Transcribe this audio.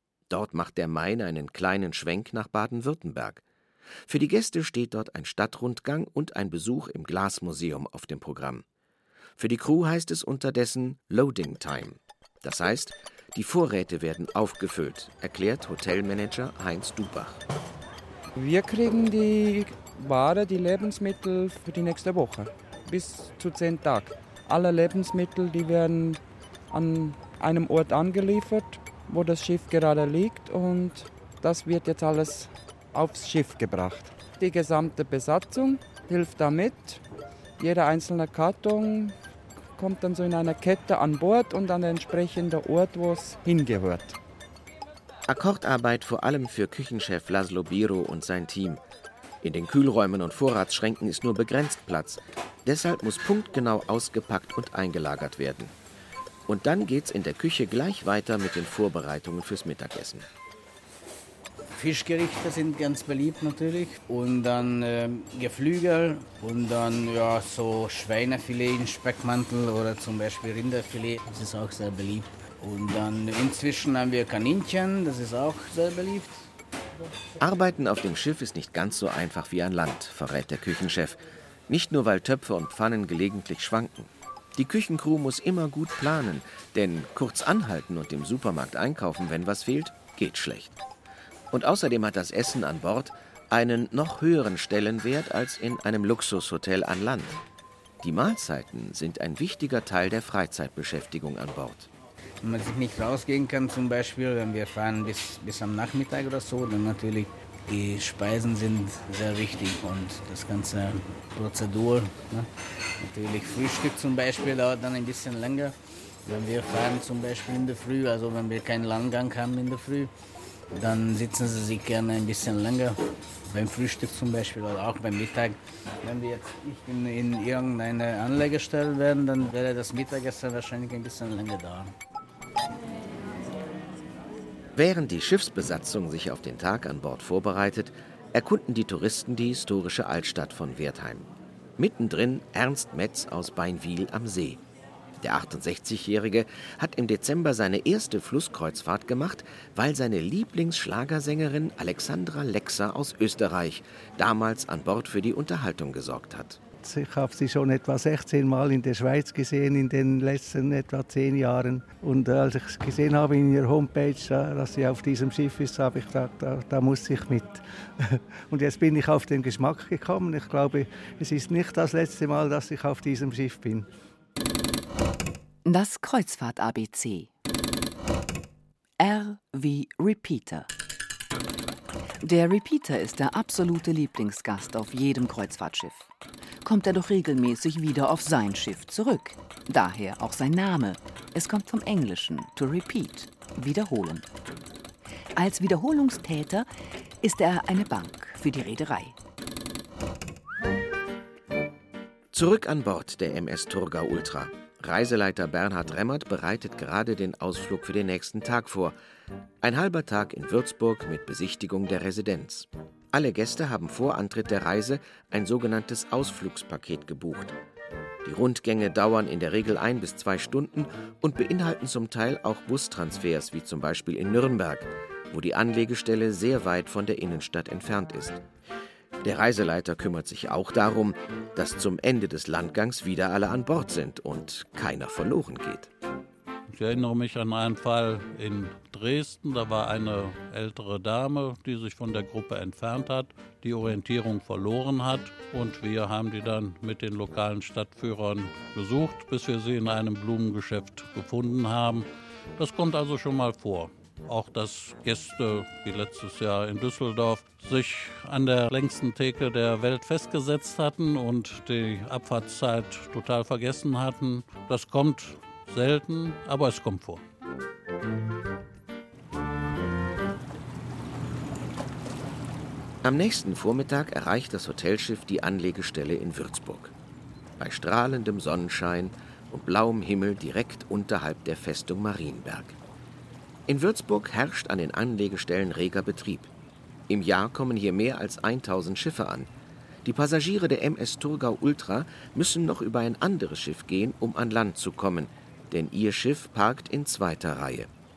Dort macht der Main einen kleinen Schwenk nach Baden-Württemberg. Für die Gäste steht dort ein Stadtrundgang und ein Besuch im Glasmuseum auf dem Programm. Für die Crew heißt es unterdessen Loading Time. Das heißt, die Vorräte werden aufgefüllt, erklärt Hotelmanager Heinz Dubach. Wir kriegen die Ware, die Lebensmittel für die nächste Woche bis zu zehn Tagen. Alle Lebensmittel, die werden an einem Ort angeliefert, wo das Schiff gerade liegt und das wird jetzt alles aufs Schiff gebracht. Die gesamte Besatzung hilft damit. Jeder einzelne Karton kommt dann so in einer Kette an Bord und an den entsprechenden Ort, wo es hingehört. Akkordarbeit vor allem für Küchenchef Laszlo Biro und sein Team. In den Kühlräumen und Vorratsschränken ist nur begrenzt Platz. Deshalb muss punktgenau ausgepackt und eingelagert werden. Und dann geht's in der Küche gleich weiter mit den Vorbereitungen fürs Mittagessen. Fischgerichte sind ganz beliebt natürlich. Und dann äh, Geflügel und dann ja, so Schweinefilet in Speckmantel oder zum Beispiel Rinderfilet. Das ist auch sehr beliebt. Und dann inzwischen haben wir Kaninchen, das ist auch sehr beliebt. Arbeiten auf dem Schiff ist nicht ganz so einfach wie an Land, verrät der Küchenchef. Nicht nur, weil Töpfe und Pfannen gelegentlich schwanken. Die Küchencrew muss immer gut planen, denn kurz anhalten und im Supermarkt einkaufen, wenn was fehlt, geht schlecht. Und außerdem hat das Essen an Bord einen noch höheren Stellenwert als in einem Luxushotel an Land. Die Mahlzeiten sind ein wichtiger Teil der Freizeitbeschäftigung an Bord. Wenn man sich nicht rausgehen kann, zum Beispiel, wenn wir fahren bis, bis am Nachmittag oder so, dann natürlich die Speisen sind sehr wichtig und das ganze Prozedur. Ne? Natürlich Frühstück zum Beispiel dauert dann ein bisschen länger. Wenn wir fahren zum Beispiel in der Früh, also wenn wir keinen Langgang haben in der Früh, dann sitzen sie sich gerne ein bisschen länger. Beim Frühstück zum Beispiel oder auch beim Mittag. Wenn wir jetzt nicht in, in irgendeine Anlegestelle werden, dann wäre das Mittagessen wahrscheinlich ein bisschen länger dauern. Während die Schiffsbesatzung sich auf den Tag an Bord vorbereitet, erkunden die Touristen die historische Altstadt von Wertheim. Mittendrin Ernst Metz aus Beinwil am See. Der 68-Jährige hat im Dezember seine erste Flusskreuzfahrt gemacht, weil seine Lieblingsschlagersängerin Alexandra Lexer aus Österreich damals an Bord für die Unterhaltung gesorgt hat. Ich habe sie schon etwa 16 Mal in der Schweiz gesehen in den letzten etwa 10 Jahren. Und äh, als ich gesehen habe in ihrer Homepage, dass sie auf diesem Schiff ist, habe ich gedacht, da, da muss ich mit. Und jetzt bin ich auf den Geschmack gekommen. Ich glaube, es ist nicht das letzte Mal, dass ich auf diesem Schiff bin. Das Kreuzfahrt-ABC. R wie Repeater. Der Repeater ist der absolute Lieblingsgast auf jedem Kreuzfahrtschiff. Kommt er doch regelmäßig wieder auf sein Schiff zurück. Daher auch sein Name. Es kommt vom Englischen to repeat, wiederholen. Als Wiederholungstäter ist er eine Bank für die Reederei. Zurück an Bord der MS Thurgau Ultra. Reiseleiter Bernhard Remmert bereitet gerade den Ausflug für den nächsten Tag vor. Ein halber Tag in Würzburg mit Besichtigung der Residenz. Alle Gäste haben vor Antritt der Reise ein sogenanntes Ausflugspaket gebucht. Die Rundgänge dauern in der Regel ein bis zwei Stunden und beinhalten zum Teil auch Bustransfers, wie zum Beispiel in Nürnberg, wo die Anlegestelle sehr weit von der Innenstadt entfernt ist. Der Reiseleiter kümmert sich auch darum, dass zum Ende des Landgangs wieder alle an Bord sind und keiner verloren geht. Ich erinnere mich an einen Fall in Dresden. Da war eine ältere Dame, die sich von der Gruppe entfernt hat, die Orientierung verloren hat. Und wir haben die dann mit den lokalen Stadtführern besucht, bis wir sie in einem Blumengeschäft gefunden haben. Das kommt also schon mal vor. Auch dass Gäste, wie letztes Jahr in Düsseldorf, sich an der längsten Theke der Welt festgesetzt hatten und die Abfahrtszeit total vergessen hatten. Das kommt selten, aber es kommt vor. Am nächsten Vormittag erreicht das Hotelschiff die Anlegestelle in Würzburg. Bei strahlendem Sonnenschein und blauem Himmel direkt unterhalb der Festung Marienberg. In Würzburg herrscht an den Anlegestellen reger Betrieb. Im Jahr kommen hier mehr als 1000 Schiffe an. Die Passagiere der MS Thurgau Ultra müssen noch über ein anderes Schiff gehen, um an Land zu kommen, denn ihr Schiff parkt in zweiter Reihe.